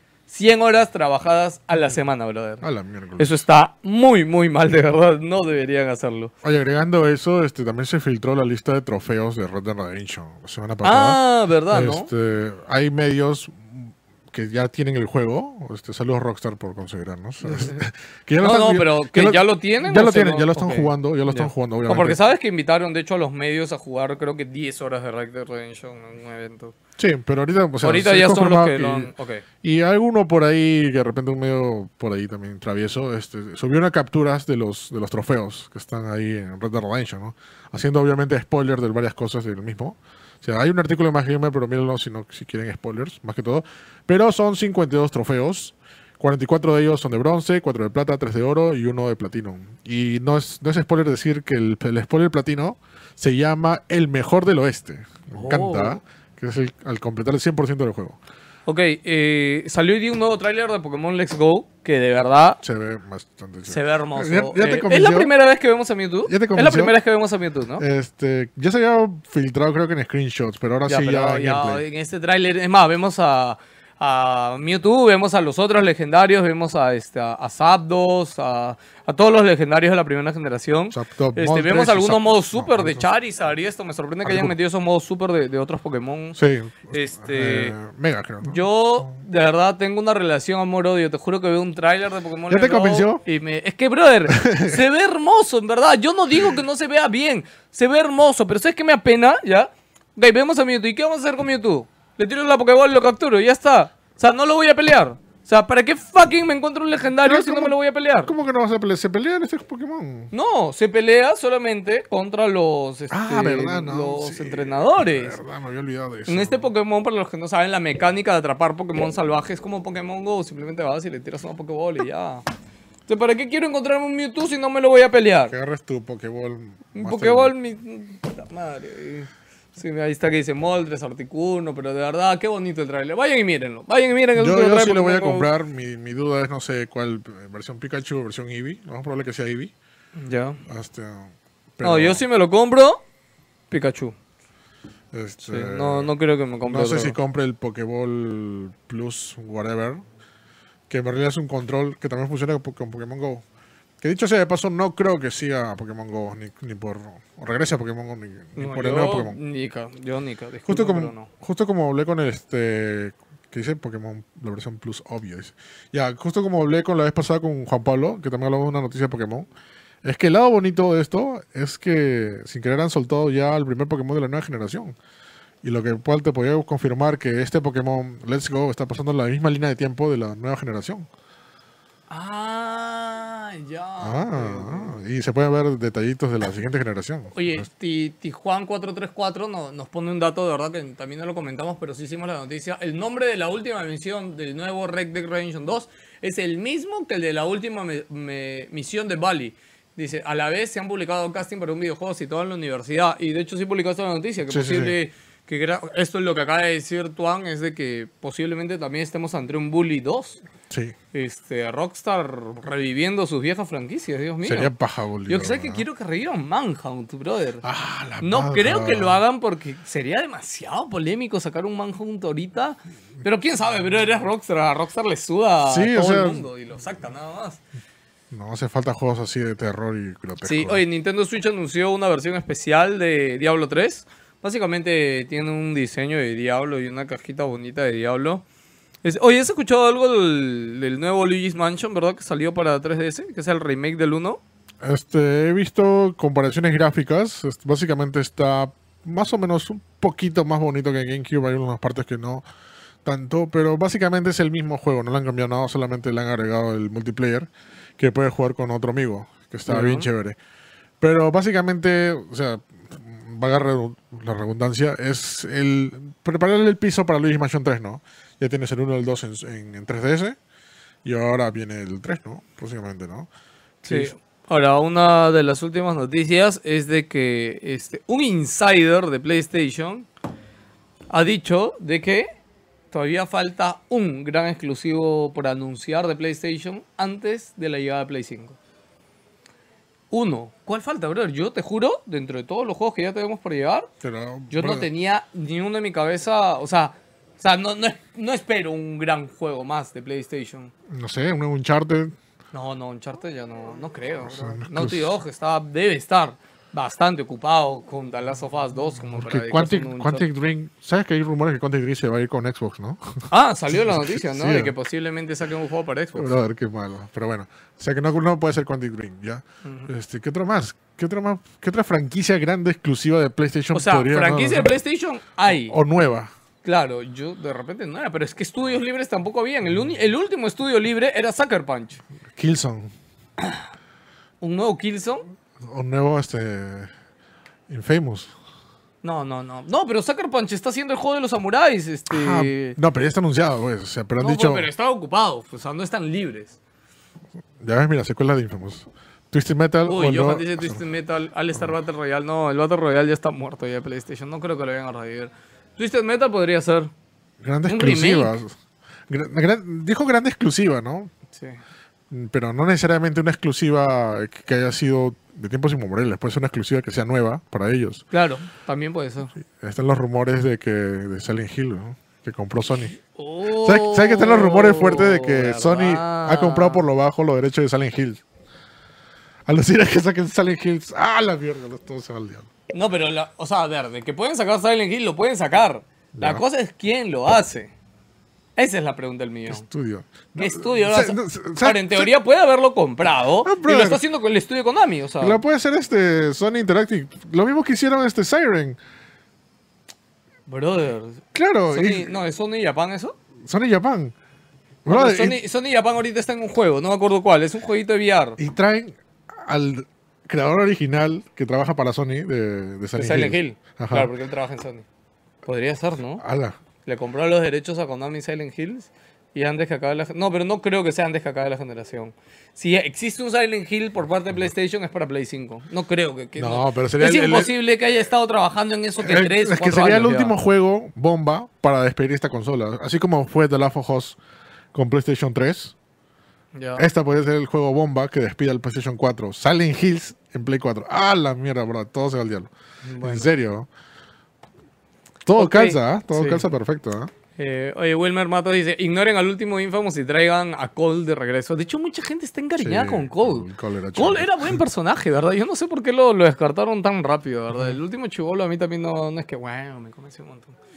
100 horas trabajadas a la semana, brother. A la miércoles. Eso está muy, muy mal, de verdad. No deberían hacerlo. Oye, agregando eso, este, también se filtró la lista de trofeos de Red Dead Redemption la semana pasada. Ah, ¿verdad, no? Este, hay medios que ya tienen el juego. Este, saludos Rockstar por considerarnos. que ya No, están- no, pero que ya lo tienen, Ya lo tienen, no- ya lo están ok. jugando, ya lo están Ya. jugando, No, obviamente. porque sabes que invitaron, de hecho, a los medios a jugar, creo que 10 horas de Red Dead Redemption en un evento. Sí, pero ahorita, o sea, Ahorita ya son los que lo han... Ok. Y alguno por ahí, que de repente un medio por ahí también travieso, este, subió unas capturas de los, de los trofeos que están ahí en Red Dead Redemption, ¿no? Haciendo obviamente spoiler de varias cosas del mismo. O sea, hay un artículo de Más Gamer, pero mírenlo si, no, si quieren spoilers, más que todo. Pero son 52 trofeos. 44 de ellos son de bronce, 4 de plata, 3 de oro y uno de platino. Y no es, no es spoiler decir que el, el spoiler platino se llama el mejor del oeste. Me encanta, Oh. Que es el, al completar el 100% del juego. Ok, eh, salió hoy día un nuevo tráiler de Pokémon Let's Go, que de verdad Se ve bastante se ve hermoso. ¿Ya- ya te Eh, ¿Es la primera vez que vemos a Mewtwo? ¿Ya te es la primera vez que vemos a Mewtwo, ¿no? Este, ya se había filtrado creo que en screenshots, pero ahora Ya, sí pero ya, en en este tráiler, es más, vemos a, a Mewtwo, vemos a los otros legendarios, vemos a, este, a, Zapdos, a, a todos los legendarios de la primera generación. Zapdos, Este, Moltres vemos algunos Zapdos. modos super No, de Charizard y esto. Me sorprende que hayan metido esos modos super de, de otros Pokémon. Sí. Este, Eh, mega creo, ¿no? Yo, de verdad, tengo una relación amor-odio. Te juro que veo un tráiler de Pokémon ¿Ya te convenció? Y me... Es que, brother, se ve hermoso, en verdad. Yo no digo que no se vea bien. Se ve hermoso, pero ¿sabes qué me apena? ¿Ya? Ok, vemos a Mewtwo. ¿Y qué vamos a hacer con Mewtwo? Le tiro la Pokéball y lo capturo. y Ya está. O sea, no lo voy a pelear. O sea, ¿para qué fucking me encuentro un legendario Pero si no ¿cómo- me lo voy a pelear? ¿Cómo que no vas a pelear? ¿Se pelean estos Pokémon? No, se pelea solamente contra los, este, ah, verdad, ¿no? los Sí, entrenadores. Verdad, me había olvidado de eso. En este Pokémon, para los que no saben, la mecánica de atrapar Pokémon salvajes es como Pokémon Go. Simplemente vas y le tiras una Pokéball y ya. Entonces, ¿para qué quiero encontrarme un Mewtwo si no me lo voy a Que pelear? agarres tu Pokéball. Un Pokéball, mi... Puta madre. Sí, ahí está que dice Moltres, Articuno, pero de verdad, qué bonito el trailer. Vayan y mírenlo. Vayan y miren el Yo, último yo trailer sí lo voy a comprar. Mi, mi duda es, no sé cuál, eh, versión Pikachu o versión Eevee. Lo más probable que sea Eevee. Ya. Este, No, pero, yo sí me lo compro. Pikachu. este, Sí, no, no creo que me compre No sé otro. si compre el Pokéball Plus, whatever. Que en realidad es un control que también funciona con Pokémon Go. Que dicho sea de paso, no creo que siga Pokémon Go, ni, ni por. O regrese a Pokémon Go, ni, ni No, por el nuevo Pokémon. Nika, yo Nika. Justo como, no. justo como hablé con el este. Que dice Pokémon, la versión Plus obvio. dice. Ya, justo como hablé con la vez pasada con Juan Pablo, que también hablamos de una noticia de Pokémon. Es que el lado bonito de esto es que sin querer han soltado ya el primer Pokémon de la nueva generación. Y lo que cual te podía confirmar que este Pokémon Let's Go está pasando en la misma línea de tiempo de la nueva generación. Ah, ya. Ah, y se pueden ver detallitos de la siguiente generación. Oye, Ti- Tijuan 434 no- nos pone un dato de verdad que también no lo comentamos, pero sí hicimos la noticia. El nombre de la última misión del nuevo Red Dead Redemption 2 es el mismo que el de la última me- me- misión de Bali. Dice, a la vez se han publicado casting para un videojuego situado en la universidad. Y de hecho sí publicaste la noticia, que Sí, sí, posible... Que esto es lo que acaba de decir Tuan, es de que posiblemente también estemos ante un Bully 2. Sí, Este, Rockstar reviviendo sus viejas franquicias, Dios mío. sería paja, boludo, Yo que sé que quiero que revivan Manhunt, brother. Ah, la no paja. creo que lo hagan porque sería demasiado polémico sacar un Manhunt ahorita. Pero quién sabe, brother, es Rockstar. A Rockstar le suda Sí, a o todo sea- el mundo y lo saca nada más. No hace falta juegos así de terror y grotesco. Sí, oye, Nintendo Switch anunció una versión especial de Diablo 3. Básicamente tiene un diseño de Diablo y una cajita bonita de Diablo. Es- oye, ¿has escuchado algo del, del nuevo Luigi's Mansion, verdad? Que salió para 3DS, que es el remake del 1. Este, he visto comparaciones gráficas. Es- Básicamente está más o menos un poquito más bonito que GameCube. Hay unas partes que no tanto, pero básicamente es el mismo juego. No le han cambiado nada, solamente le han agregado el multiplayer que puedes jugar con otro amigo, que está bien chévere. Pero básicamente, o sea, redu- la redundancia, es el preparar el piso para Luigi Mansion 3, ¿no? Ya tienes el 1 y el 2 en, en- en 3DS y ahora viene el 3, ¿no? Básicamente, ¿no? Sí. Ahora, una de las últimas noticias es de que este, un insider de PlayStation ha dicho de que todavía falta un gran exclusivo por anunciar de PlayStation antes de la llegada de Play 5. Uno. ¿Cuál falta, brother? Yo te juro, dentro de todos los juegos que ya tenemos por llegar, Pero, yo no tenía ni uno en mi cabeza. O sea, o sea no, no, no espero un gran juego más de PlayStation. No sé, un Uncharted. No, no, Uncharted ya no, no creo. sea, bro. no Naughty que- Dog está, debe estar bastante ocupado con The Last of Us 2 como para Porque dedicarse Quantic, un Quantic. Dream, ¿sabes que hay rumores que Quantic Dream se va a ir con Xbox, no? Ah, salió la noticia, ¿no? Sí, de que posiblemente saquen un juego para Xbox. Brother, qué malo. Pero bueno, o sea que no, no puede ser Quantic Dream, ¿ya? este, ¿Qué otro más? ¿Qué otra, más? ¿Qué otra franquicia grande exclusiva de PlayStation O sea, podría- franquicia no de? PlayStation hay. O nueva. Claro, yo de repente no era, pero es que estudios libres tampoco habían. El, el último estudio libre era Sucker Punch. Killzone. Un nuevo Killzone. O nuevo, este. Infamous. No, no, no. No, pero Sucker Punch está haciendo el juego de los samuráis. Este... No, pero ya está anunciado, pues. O sea, pero han No, dicho. pues, pero están ocupados. O sea, no están libres. Ya ves, mira, secuela de Infamous. Twisted Metal. Uy, o Johan no- dice Twisted Metal, All Star Battle Royale. No, el Battle Royale ya está muerto ya de PlayStation. No creo que lo vayan a revivir. Twisted Metal podría ser. Grandes un exclusivas. Gra- gran- dijo grande exclusiva, ¿no? Sí. Pero no necesariamente una exclusiva que haya sido de tiempos inmemoriales. Puede ser una exclusiva que sea nueva para ellos. Claro, también puede ser. Están los rumores de que de Silent Hill, ¿no? Que compró Sony. Oh, ¿Sabes, sabes que están los rumores fuertes de que ¿verdad? Sony ha comprado por lo bajo los derechos de Silent Hill? Al decir que saquen Silent Hill, ¡ah, la mierda! Todo se va al diablo. No, pero, la- o sea, a ver, de que pueden sacar Silent Hill, lo pueden sacar. La Ya. cosa es quién lo hace. Esa es la pregunta del ¿Qué millón. estudio? ¿Qué estudio no, Ahora, en teoría puede haberlo comprado No, y lo está haciendo con el estudio Konami, o sea. Lo puede hacer este Sony Interactive. Lo mismo que hicieron este Siren. Brother. Claro, Sony, y- no, ¿es Sony Japan eso? Sony Japan. Brother, pero y- Sony, Sony Japan ahorita está en un juego, no me acuerdo cuál, es un jueguito de VR. y, traen al creador original que trabaja para Sony de, de De Silent, Silent Hill. Hill. Claro, porque él trabaja en Sony. Podría ser, ¿no? Ala. Le compró los derechos a Konami Silent Hills y antes que acabe la No, pero no creo que sea antes que acabe la generación. Si existe un Silent Hill por parte de PlayStation es para Play 5. No creo que... que No, pero sería Es el- el- imposible que haya estado trabajando en eso que Eh, tres es que sería el ya. último juego bomba para despedir esta consola. Así como fue The Last of Us con PlayStation 3. Ya. Esta podría ser el juego bomba que despida el PlayStation 4. Silent Hills en Play 4. ¡Ah, la mierda, bro! Todo se va al diablo. Bueno. En serio. Todo Ok, calza, ¿ah? Todo sí. calza perfecto, ¿ah? Eh, oye, Wilmer Mato dice, ignoren al último Infamous y traigan a Cole de regreso. De hecho, mucha gente está encariñada Sí, con Cole. Cole era Cole era buen personaje, ¿verdad? Yo no sé por qué lo, lo descartaron tan rápido, ¿verdad? El último chivolo a mí también no, no es que, bueno, me convenció un montón.